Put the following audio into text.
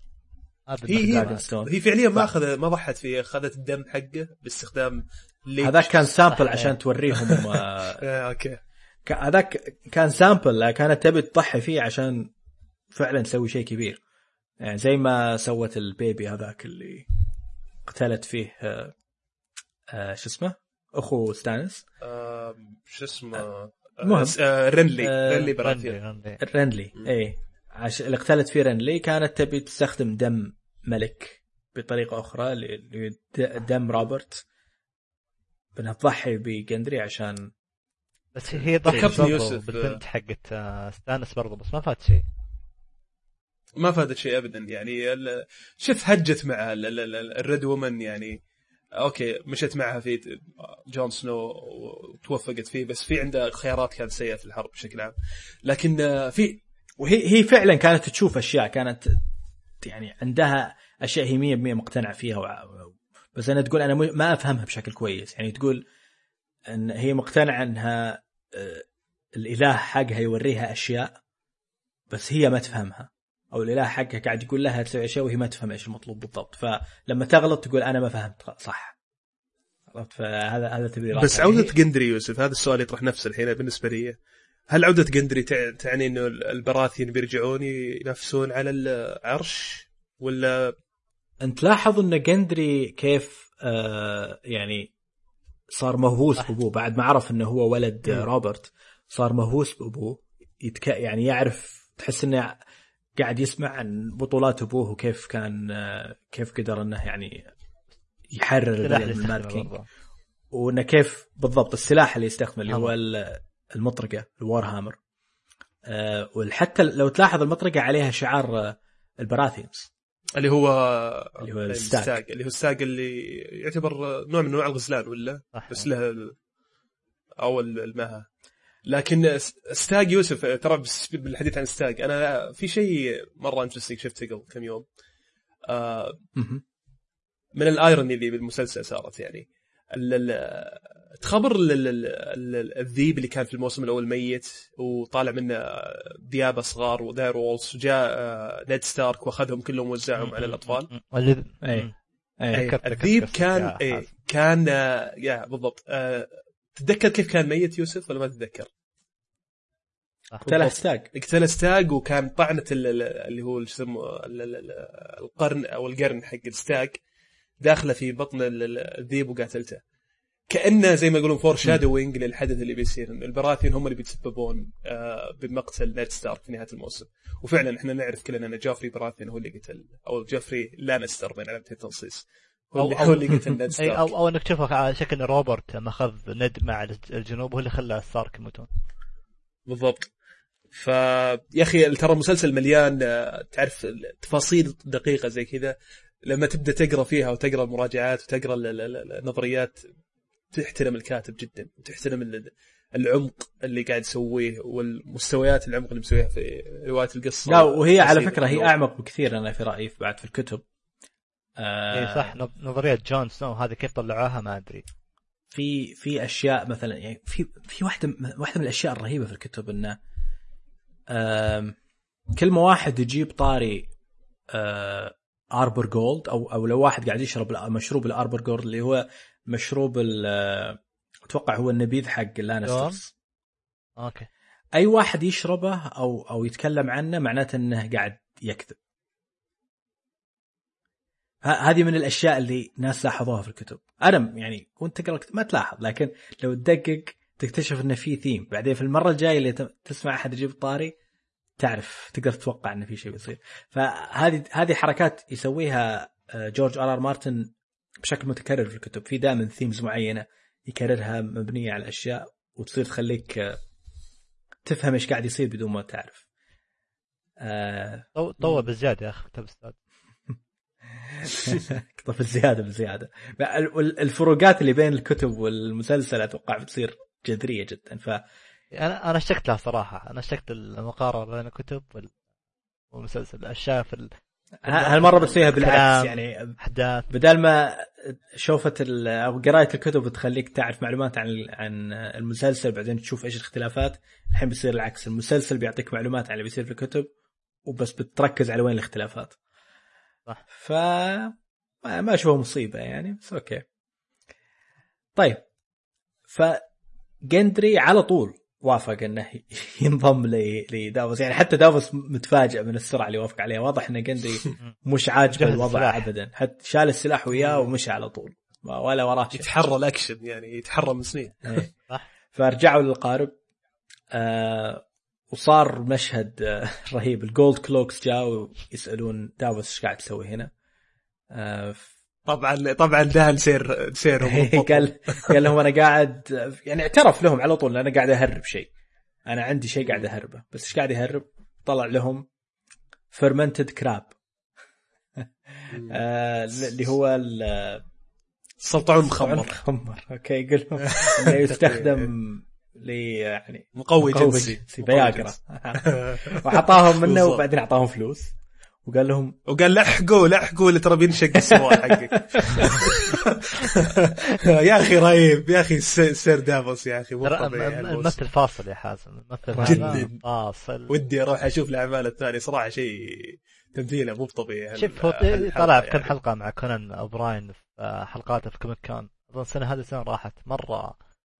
هذا هي هي. هي فعليا ما اخذ ما ضحت فيه. أخذت الدم حقه باستخدام. هذاك كان سامبل. عشان توريهم آه، أوكي. هذاك كان سامبل كانت تبي تضحي فيه عشان فعلا تسوي شيء كبير. يعني زي ما سوت البيبي هذاك اللي قتلت فيه آه، آه، شو اسمه؟ أخو ستانس. شو اسمه؟ آه، آه، رنلي آه، رنلي براثيون رنلي. اي عش... اللي قتلت فيه رنلي كانت تبي تستخدم دم ملك بطريقة أخرى د- دم روبرت. بأنها تضحي بجندري عشان بس هي ضحت يوسف، بالبنت حقت آه، ستانس برضو بس ما فات شيء. ما فادت شيء ابدا يعني ال- شوف هجت مع ال- ال- ال- الريد وومن يعني أوكي مشت معها في جون سنو وتوفقت فيه بس في عنده خيارات كانت سيئة في الحرب بشكل عام. لكن في وهي هي فعلا كانت تشوف أشياء كانت يعني عندها أشياء هي 100% مقتنعة فيها وع- بس أنا تقول أنا ما أفهمها بشكل كويس. يعني تقول إن هي مقتنعة إنها آه، الإله حقها يوريها أشياء بس هي ما تفهمها. أو الإله حقها قاعد يقول لها تسوي أشياء وهي ما تفهم إيش المطلوب بالضبط. فلما تغلط تقول أنا ما فهمت. صح. عرفت؟ فهذا هذا تبريرات بس يعني عودة جندري يوسف هذا السؤال يطرح نفسه الحين بالنسبة لي. هل عودة جندري تع- تعني إنه البراثين بيرجعون ينافسون على العرش؟ ولا أنت لاحظ إن جندري كيف آه يعني صار مهووس بأبوه؟ بعد ما عرف إنه هو ولد آه، روبرت صار مهووس بأبوه. يتك يعني يعرف تحس إنه قاعد يسمع عن بطولات أبوه وكيف كان كيف قدر إنه يعني يحرر البلد من. وإنه كيف بالضبط السلاح اللي يستخدمه اللي هو المطرقة الوار هامر وحتى لو تلاحظ المطرقة عليها شعار آه، البراثيمز اللي هو اللي هو الستاج. الستاج اللي هو الستاج اللي يعتبر نوع من أنواع الغزلان ولا صح. بس له أو ال- المها لكن ستاج يوسف ترى بالحديث عن ستاج أنا في شيء مرة انترستنج شفته قبل كم يوم. آه،. من الايروني اللي بالمسلسل صارت يعني. ال- ال- تخبر ال- ال- ال- الذيب اللي كان في الموسم الأول ميت وطالع منه ديابة صغار وداير وولز وجاء نيد ستارك وأخذهم كلهم وزعهم على الأطفال. الذيب كان اي. كان آه، يا بالضبط. آه، تتذكر كيف كان ميت يوسف ولا ما تتذكر؟ صح. قتله ستاج اقتل ستاج وكان طعنة ال- ال- اللي هو شو يسموه ال- ال- ال- القرن أو القرن حق الستاج داخلة في بطن ال- ال- الذيب وقاتلته. كأنه زي ما يقولون فور شادوينج للحدث اللي بيصير. إن البراثين هم اللي بيتسببون آه، بمقتل نيد ستارك في نهاية الموسم. وفعلا إحنا نعرف كلنا إن جوفري براثين هو اللي قتل أو جوفري لانستر بين علامتين التنصيص هو اللي, أو- أو- هو اللي قتل نيد ستارك أو أو إنك تشوفه على شكل روبرت ماخذ ند مع الجنوب هو اللي خلى ستارك يموتون. بالضبط. ف يا أخي ترى المسلسل مليان آه، تعرف التفاصيل دقيقة زي كذا. لما تبدأ تقرأ فيها وتقرأ المراجعات وتقرأ ال- ال- ال- النظريات تحترم الكاتب جدا. وتحترم ال- العمق اللي قاعد يسويه والمستويات العمق اللي مسويها في رواية القصة. لا وهي على. فكرة هي أعمق بكثير أنا في رأيي بعد في الكتب. آه اي صح نظ- نظرية جون سنو هذه كيف طلعوها ما أدري. في في أشياء مثلا يعني في في واحدة واحدة من الأشياء الرهيبة في الكتب إنه كل ما واحد يجيب طاري آه، اربر جولد أو أو لو واحد قاعد يشرب مشروب الاربر جولد اللي هو مشروب أتوقع هو النبيذ حق لانسترز أوكي. أي واحد يشربه أو أو يتكلم عنه معناته إنه قاعد يكذب. هذه من الأشياء اللي ناس لاحظوها في الكتب. أنا يعني وأنت تقرا ما تلاحظ لكن لو تدقق تكتشف إنه في ثيم بعدين في المرة الجاية اللي تسمع أحد يجيب طاري تعرف تقدر تتوقع إنه في شيء بيصير. فهذه هذه حركات يسويها آه، جورج آر آر مارتن بشكل متكرر في الكتب. في دائما ثيمز معينة يكررها مبنية على أشياء وتصير تخليك آه، تفهم إيش قاعد يصير بدون ما تعرف. آه، طو- طول بزيادة يا أخي كتاب أستاذ. طب الزياده بالزياده ال- الفروقات اللي بين الكتب والمسلسل أتوقع بتصير جذرية جدا. ف أنا أنا اشتقت لها صراحة. أنا اشتقت المقارنه بين الكتب وال- والمسلسل. الأشياء في ه- هالمرة بتصيرها بالعكس. يعني الاحداث بدل ما شوفة ال- أو قراية الكتب تخليك تعرف معلومات عن عن المسلسل بعدين تشوف إيش الاختلافات الحين بيصير العكس. المسلسل بيعطيك معلومات عن اللي بيصير في الكتب وبس بتركز على وين الاختلافات. صح. ف ما ما أشوفه مصيبة يعني بس أوكي. طيب. فجندري على طول وافق إنه ينضم ل- لدافوس يعني حتى دافوس متفاجئ من السرعة اللي وافق عليها. واضح إن جندري مش عاجبه الوضع. ابدا. حتى شال السلاح وياه ومشى على طول. ما- ولا وراه شيء. يتحرى الأكشن يعني يتحرى من سنين. إيه. صح. فرجعوا للقارب. آه وصار مشهد آه رهيب. الجولد كلوكس جاوا يسألون دافوس إيش قاعد تسوي هنا؟ آه طبعا طبعا دهن سير سيرهم قال قال لهم أنا قاعد يعني اعترف لهم على طول أنا قاعد أهرب شيء. أنا عندي شيء قاعد أهربه. بس إيش قاعد يهرب؟ طلع لهم فيرمنتد كراب آه اللي هو ال- السلطعون مخمر. مخمر. أوكي يقول لهم يستخدم ل يعني مقوي مقوي جنسي فياجرا وحطاهم منه. وبعدين أعطاهم فلوس. وقال لهم وقال لحقوا لحقوا اللي ترى بينشق السماء حقك. يا أخي رهيب. يا أخي سير دافوس يا أخي. الممثل فاصل يا حازم. الممثل جداً. فاصل. ودي أروح أشوف الأعمال الثانية. صراحة شيء تمثيله مو طبيعي شوف طلع في كم يعني. حلقة مع كونان اوبراين في آه، حلقاته في كوميك كون أظن السنة هذه السنة راحت مرة.